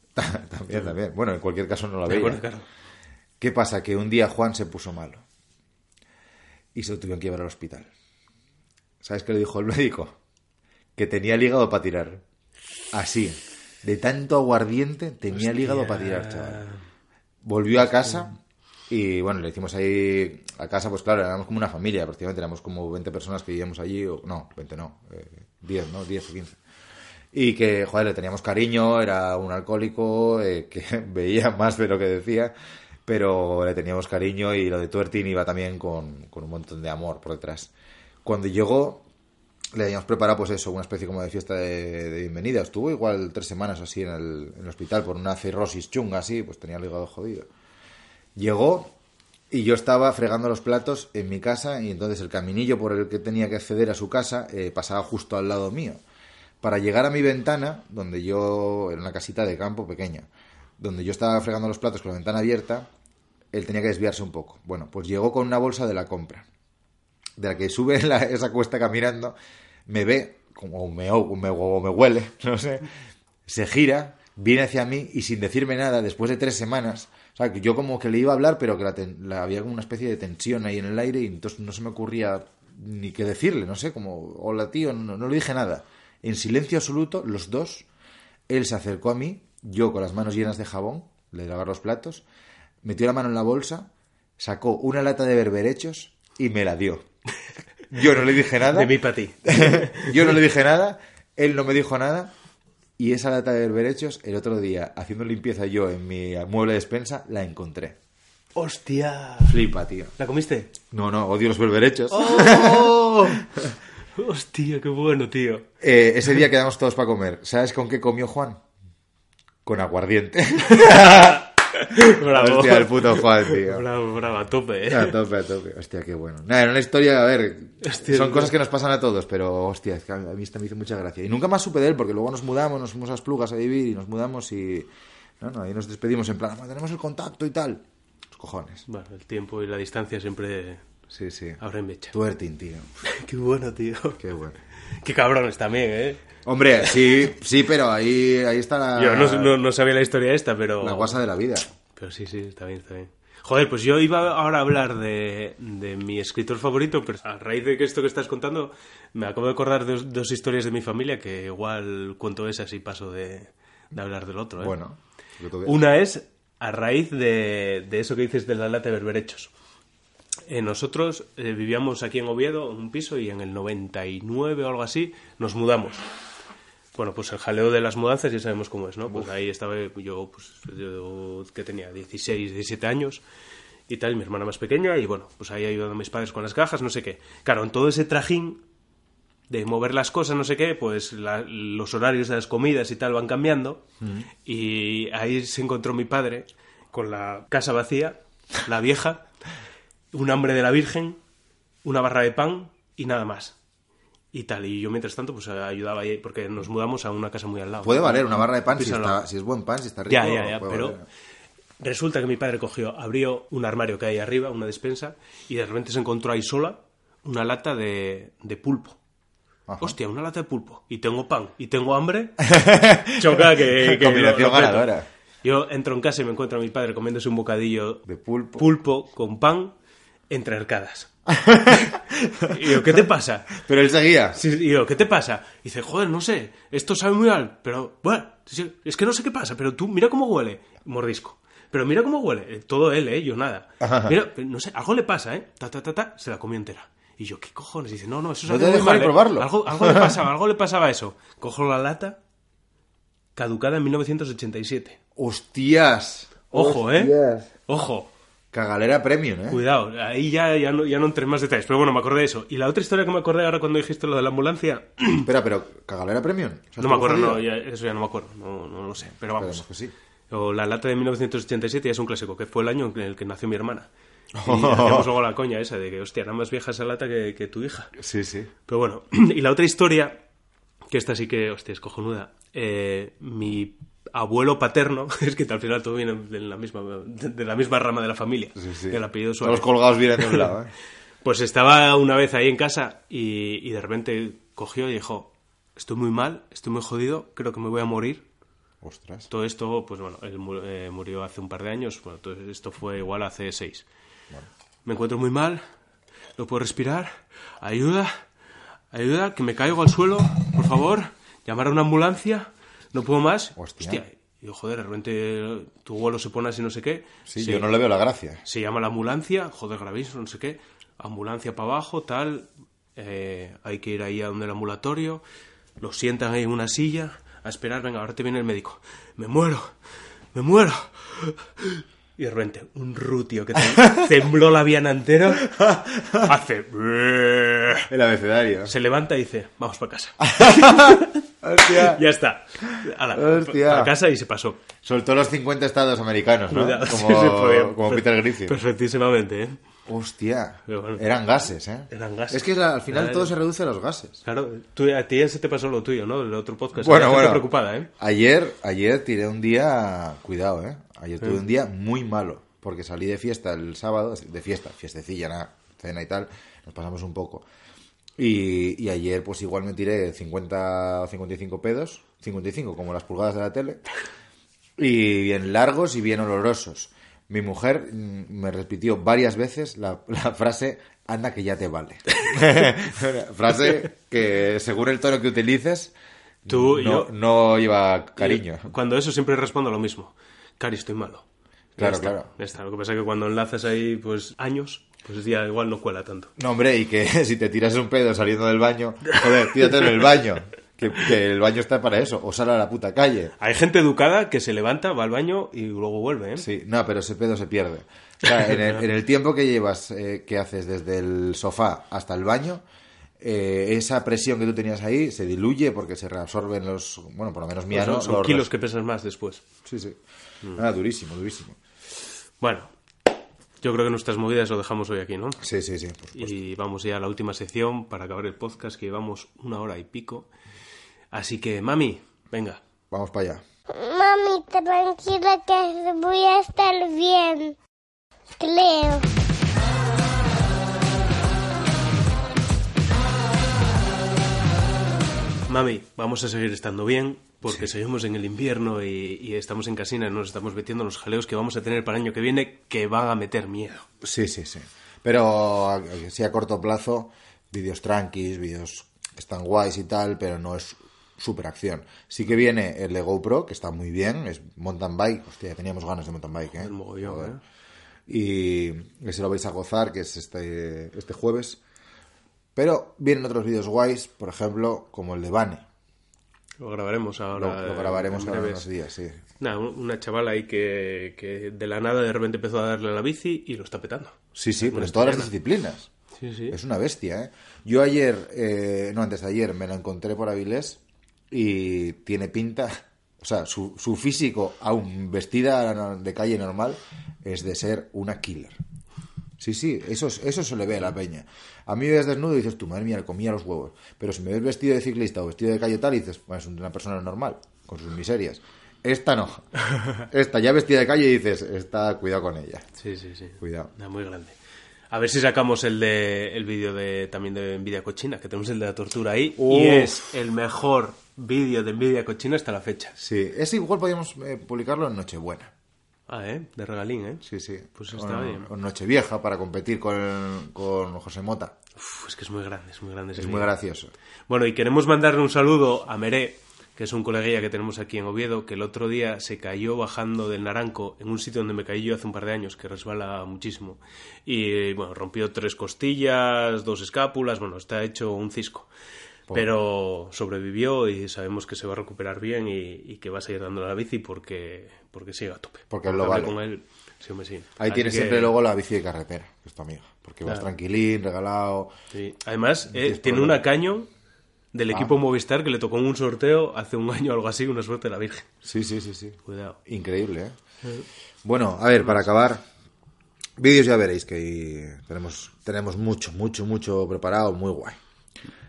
también, también. Bueno, en cualquier caso no la veía. acuerdo, claro. ¿Qué pasa? Que un día Juan se puso malo y se lo tuvieron que llevar al hospital. ¿Sabes qué le dijo el médico? Que tenía el hígado para tirar. Así. De tanto aguardiente tenía el hígado para tirar, chaval. Volvió a casa y bueno, le hicimos ahí a casa, pues claro, éramos como una familia, prácticamente éramos como 20 personas que vivíamos allí, o no, 20 no, eh, 10, ¿no? 10 o 15. y que, joder, le teníamos cariño, era un alcohólico eh, que veía más de lo que decía, pero le teníamos cariño y lo de Tuertin iba también con, con un montón de amor por detrás. Cuando llegó, le habíamos preparado, pues eso, una especie como de fiesta de, bienvenida. Estuvo igual tres semanas así en el, en el hospital por una cirrosis chunga así, pues tenía el hígado jodido. Llegó y yo estaba fregando los platos en mi casa y entonces el caminillo por el que tenía que acceder a su casa eh, pasaba justo al lado mío. Para llegar a mi ventana, donde yo, era una casita de campo pequeña, donde yo estaba fregando los platos con la ventana abierta, él tenía que desviarse un poco. Bueno, pues llegó con una bolsa de la compra, de la que sube la- esa cuesta caminando, me ve, como me, me, huele, no sé, se gira, viene hacia mí y sin decirme nada, después de tres semanas, o sea, que yo como que le iba a hablar, pero que la ten- había como una especie de tensión ahí en el aire y entonces no se me ocurría ni qué decirle, no sé, como, hola tío, no, no le dije nada. En silencio absoluto, los dos, él se acercó a mí, yo con las manos llenas de jabón, de lavar los platos, metió la mano en la bolsa, sacó una lata de berberechos y me la dio. Yo no le dije nada. De mí para ti. Yo no le dije nada, él no me dijo nada. Y esa lata de berberechos, el otro día, haciendo limpieza yo en mi mueble de despensa, la encontré. ¡Hostia! Flipa, tío. ¿La comiste? No, no, odio los berberechos. ¡Oh! Hostia, qué bueno, tío. Eh, ese día quedamos todos para comer. ¿Sabes con qué comió Juan? Con aguardiente. Bravo. Hostia, el puto Juan, tío. Bravo, bravo, a tope, ¿eh? A tope, a tope. Hostia, qué bueno. Nada, era una historia, a ver, Hostia, son cosas que nos pasan a todos, pero hostia, es que a mí esta me hizo mucha gracia. Y nunca más supe de él, porque luego nos mudamos, nos fuimos a Esplugas a vivir y nos mudamos y... No, no, ahí nos despedimos en plan, "Ah, tenemos el contacto y tal. Los cojones. Bueno, el tiempo y la distancia siempre Sí, sí. abren mecha. Tuertin, tío. Qué bueno, tío. Qué bueno. Qué cabrones también, ¿eh? Hombre, sí, sí, pero ahí, ahí está la, Yo no, no- no sabía la historia esta, pero... la guasa de la vida. Pero sí, sí, está bien, está bien. Joder, pues yo iba ahora a hablar de, de mi escritor favorito, pero a raíz de que esto que estás contando, me acabo de acordar dos, dos historias de mi familia que igual cuento esas y paso de, de hablar del otro. ¿eh? Bueno. Una es a raíz de, de eso que dices de la lata de berberechos. Eh, nosotros eh, vivíamos aquí en Oviedo, en un piso, y en el 99 o algo así nos mudamos. Bueno, pues el jaleo de las mudanzas ya sabemos cómo es, ¿no? Pues ahí estaba yo, pues yo que tenía 16, 17 años y tal, y mi hermana más pequeña, y bueno, pues ahí ayudando a mis padres con las cajas, no sé qué. Claro, en todo ese trajín de mover las cosas, no sé qué, pues la- los horarios de las comidas y tal van cambiando. Y ahí se encontró mi padre con la casa vacía, la vieja, un hambre de la Virgen, una barra de pan y nada más. Y tal, y yo mientras tanto pues ayudaba ahí, porque nos mudamos a una casa muy al lado. Puede valer una barra de pan si, está, si es buen pan, si está rico. Ya, ya, ya, pero valer. resulta que mi padre cogió, abrió un armario que hay arriba, una despensa, y de repente se encontró ahí sola una lata de, de pulpo. Ajá. Hostia, una lata de pulpo. Y tengo pan. Y tengo hambre. Choca que... que Combinación ganadora. Yo entro en casa y me encuentro a mi padre comiéndose un bocadillo De pulpo. pulpo con pan entre arcadas. y yo, ¿qué te pasa? Pero él seguía. Sí, y yo, ¿qué te pasa? Y dice, joder, no sé, esto sabe muy mal, pero bueno, es que no sé qué pasa, pero tú mira cómo huele. Mordisco. Pero mira cómo huele. Eh, Todo él, ¿eh? Yo nada. Mira, no sé, algo le pasa, ¿eh? Ta, ta, ta, ta, se la comió entera. Y yo, ¿qué cojones? Y dice, no, no, eso No sabe te muy mal, ¿eh? Algo, algo le pasaba, algo le pasaba a eso. Cojo la lata, caducada en 1987. Hostias. Ojo, ¿eh? Hostias. Ojo. Cagalera premium, ¿eh? Cuidado, ahí ya, ya, no, ya no entré en más detalles, pero bueno, me acordé de eso. Y la otra historia que me acordé ahora cuando dijiste lo de la ambulancia, Espera, pero ¿cagalera premium? No me ¿estuvo acuerdo, no, ya- eso ya no me acuerdo, no, no lo sé, pero vamos. Que sí. O la lata de 1987 ya es un clásico, que fue el año en el que nació mi hermana. Y hacíamos luego la coña esa de que, hostia, era más vieja esa lata que, que tu hija. Sí, sí. Pero bueno, y la otra historia, que esta sí que, hostia, es cojonuda. Eh, mi abuelo paterno, es que al final todo viene de la misma, de, la misma rama de la familia, Sí, sí. del apellido Suárez. colgados vienen de un lado, ¿eh? Pues estaba una vez ahí en casa y, y de repente cogió y dijo, estoy muy mal, estoy muy jodido, creo que me voy a morir. Ostras. Todo esto, pues bueno, él eh, murió hace un par de años, bueno, todo esto fue igual hace seis. Me encuentro muy mal, no puedo respirar, ayuda, ayuda, que me caigo al suelo, por favor, llamar a una ambulancia, no puedo más. Hostia. Y yo, joder, de repente tu vuelo se pone así, no sé qué. Sí, se- yo no le veo la gracia. se llama la ambulancia, joder, gravísimo, no sé qué, ambulancia para abajo, tal, eh, hay que ir ahí a donde el ambulatorio, lo sientan ahí en una silla, a esperar, venga, ahora te viene el médico. Me muero, me muero. Y de repente, un rutio que tem- tembló la viana entera, hace... El abecedario. Se levanta y dice, vamos para casa. Hostia. ya está. Hostia. para casa y se pasó. Soltó los 50 estados americanos, ¿no? Cuidado, Como, sí, como Peter Griffin. Perfectísimamente, ¿eh? Hostia. Bueno. Eran gases, ¿eh? Eran gases. Es que la- al final Era- todo se reduce a los gases. Claro, tú, a ti ya se te pasó lo tuyo, ¿no? El otro podcast. Bueno, bueno. preocupada, ¿eh? Ayer, ayer tiré un día, cuidado, ¿eh? Ayer tuve un día muy malo, porque salí de fiesta el sábado, de fiesta, fiestecilla, nada, cena y tal, nos pasamos un poco. Y, y ayer pues igual me tiré 50 o 55 pedos, 55 como las pulgadas de la tele, y bien largos y bien olorosos. Mi mujer mm, me repitió varias veces la, la frase, anda que ya te vale. frase que según el tono que utilices, Tú no, yo- no lleva cariño. Cuando eso siempre respondo lo mismo. Cari, estoy malo. Claro, está, claro. está. Lo que pasa es que cuando enlazas ahí, pues, años, pues ya igual no cuela tanto. No, hombre, y que si te tiras un pedo saliendo del baño, joder, tírate en el baño. Que, que el baño está para eso, o sale a la puta calle. Hay gente educada que se levanta, va al baño y luego vuelve, ¿eh? Sí, no, pero ese pedo se pierde. O sea, en, el, en el tiempo que llevas, eh, que haces desde el sofá hasta el baño, eh, esa presión que tú tenías ahí se diluye porque se reabsorben los, bueno, por lo menos mía, Pues son ¿no? son Los kilos que pesas más después. Sí, sí. Ah, durísimo, durísimo. Bueno, yo creo que nuestras movidas lo dejamos hoy aquí, ¿no? Sí, sí, sí. por. Y vamos ya a la última sección para acabar el podcast, que llevamos una hora y pico. Así que, mami, venga. Vamos para allá. Mami, tranquila que voy a estar bien. Creo. Mami, vamos a seguir estando bien porque seguimos en el invierno y, y estamos en casina y nos estamos metiendo en los jaleos que vamos a tener para el año que viene que van a meter miedo. Sí, sí, sí. Pero eh, sí a corto plazo, vídeos tranquis, vídeos que están guays y tal, pero no es super acción. Sí que viene el de GoPro, que está muy bien, es mountain bike. Hostia, ya teníamos ganas de mountain bike, ¿eh? El mogollón, Joder. ¿eh? Y ese lo vais a gozar, que es este, este jueves. Pero vienen otros vídeos guays, por ejemplo, como el de Bane. Lo grabaremos ahora. Lo, lo grabaremos en ahora unos días, sí. Una chavala ahí que, que de la nada de repente empezó a darle a la bici y lo está petando. Sí, sí, pero en todas las disciplinas. Sí, sí. Es una bestia, ¿eh? Yo ayer, eh, no, antes de ayer, me lo encontré por Avilés y tiene pinta, o sea, su, su físico, aún vestida de calle normal, es de ser una killer. Sí, sí, eso, es- eso se le ve a la peña. A mí me ves desnudo y dices, tu madre mía, le comía los huevos. Pero si me ves vestido de ciclista o vestido de calle tal, y dices, bueno, es una persona normal, con sus miserias. Esta no. Esta ya vestida de calle y dices, esta, cuidado con ella. Sí, sí, sí. Cuidado. Nada, muy grande. A ver si sacamos el de el vídeo de también de Envidia Cochina, que tenemos el de la tortura ahí. Uf. Y es el mejor vídeo de Envidia Cochina hasta la fecha. Sí, ese igual podríamos eh, publicarlo en Nochebuena. Ah, ¿eh? De regalín, ¿eh? Sí, sí. Pues está en- bien. en Nochevieja para competir con, con José Mota. Uf, es que es muy grande, es muy grande. ese Es muy gracioso. Bueno, y queremos mandarle un saludo a Meré, que es un coleguilla que tenemos aquí en Oviedo, que el otro día se cayó bajando del Naranco en un sitio donde me caí yo hace un par de años, que resbala muchísimo. Y bueno, rompió tres costillas, dos escápulas, bueno, está hecho un cisco. Pero sobrevivió y sabemos que se va a recuperar bien y, y que va a seguir dándole a la bici porque, porque sigue a tope. Porque lo hablé vale. con él, sí, hombre, sí. Ahí Así tienes que- siempre luego la bici de carretera, que es tu amiga. Porque vas Claro. tranquilín, regalado. Sí. Además, eh, tiene una caño del equipo Movistar que le tocó en un sorteo hace un año o algo así, una suerte de la Virgen. Sí, sí, sí, sí. Cuidado. Increíble, ¿eh? Bueno, a ver, para acabar, vídeos ya veréis que tenemos, tenemos mucho, mucho, mucho preparado, muy guay.